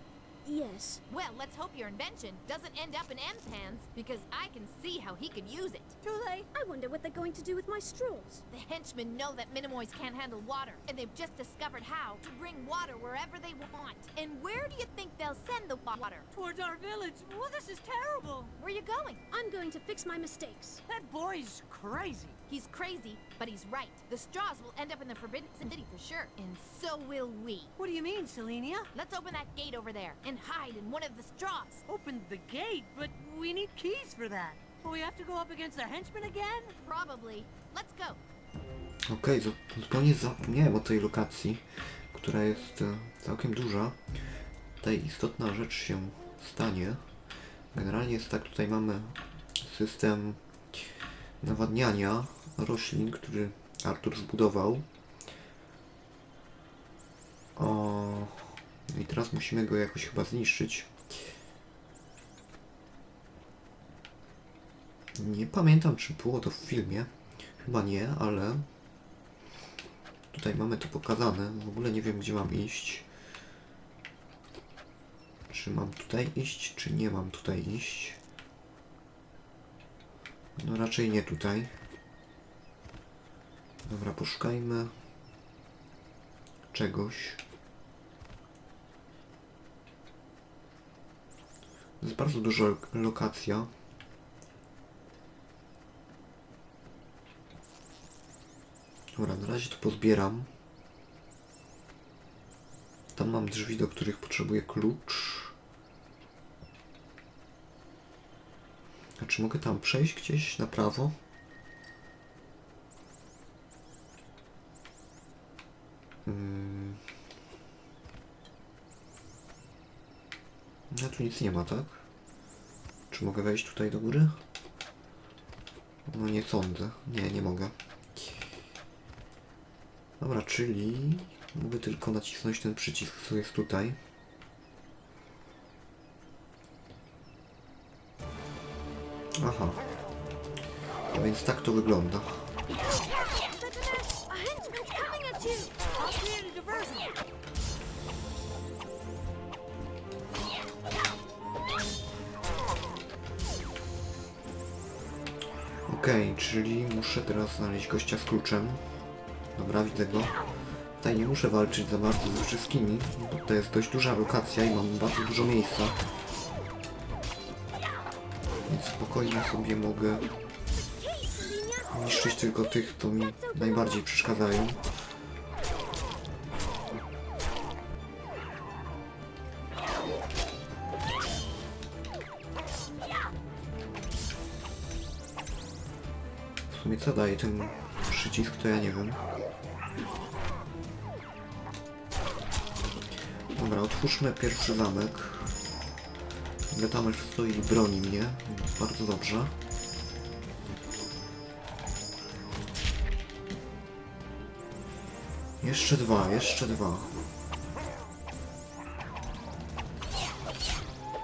yes. Well, let's hope your invention doesn't end up in M's hands, because I can see how he could use it. Too late. I wonder what they're going to do with my straws. The henchmen know that Minimoys can't handle water, and they've just discovered how to bring water wherever they want. And where do you think they'll send the water? Towards our village. Well, this is terrible. Where are you going? I'm going to fix my mistakes. That boy's crazy. He's crazy, but he's right. The straws will end up in the Forbidden City for sure, and so will we. What do you mean, Selenia? Let's open that gate over there and hide in one of the straws. Opened the gate, but we need keys for that. Will we have to go up against the henchmen again? Probably. Let's go. Okej, zu- zupełnie zapomniałem o tej lokacji, która jest e, całkiem duża. Tutaj istotna rzecz się stanie. Generalnie jest tak, tutaj mamy system nawadniania roślin, który Artur zbudował. O, no i teraz musimy go jakoś chyba zniszczyć. Nie pamiętam, czy było to w filmie. Chyba nie, ale tutaj mamy to pokazane. W ogóle nie wiem, gdzie mam iść. Czy mam tutaj iść, czy nie mam tutaj iść? No raczej nie tutaj. Dobra, poszukajmy czegoś. To jest bardzo duża lo- lokacja. Dobra, na razie to pozbieram. Tam mam drzwi, do których potrzebuję klucz. A czy mogę tam przejść gdzieś na prawo? Mm. No tu nic nie ma, tak? Czy mogę wejść tutaj do góry? No nie sądzę. Nie, nie mogę. Dobra, czyli mogę tylko nacisnąć ten przycisk, co jest tutaj. Więc tak to wygląda. Okej, czyli muszę teraz znaleźć gościa z kluczem. Dobra, widzę go. Tutaj nie muszę walczyć za bardzo ze wszystkimi, bo to jest dość duża lokacja i mam bardzo dużo miejsca. Więc spokojnie sobie mogę! niszczyć tylko tych, którzy mi najbardziej przeszkadzają. W sumie co daje ten przycisk, to ja nie wiem. Dobra, otwórzmy pierwszy zamek. Gatamerz stoi i broni mnie, bardzo dobrze. Jeszcze dwa, jeszcze dwa.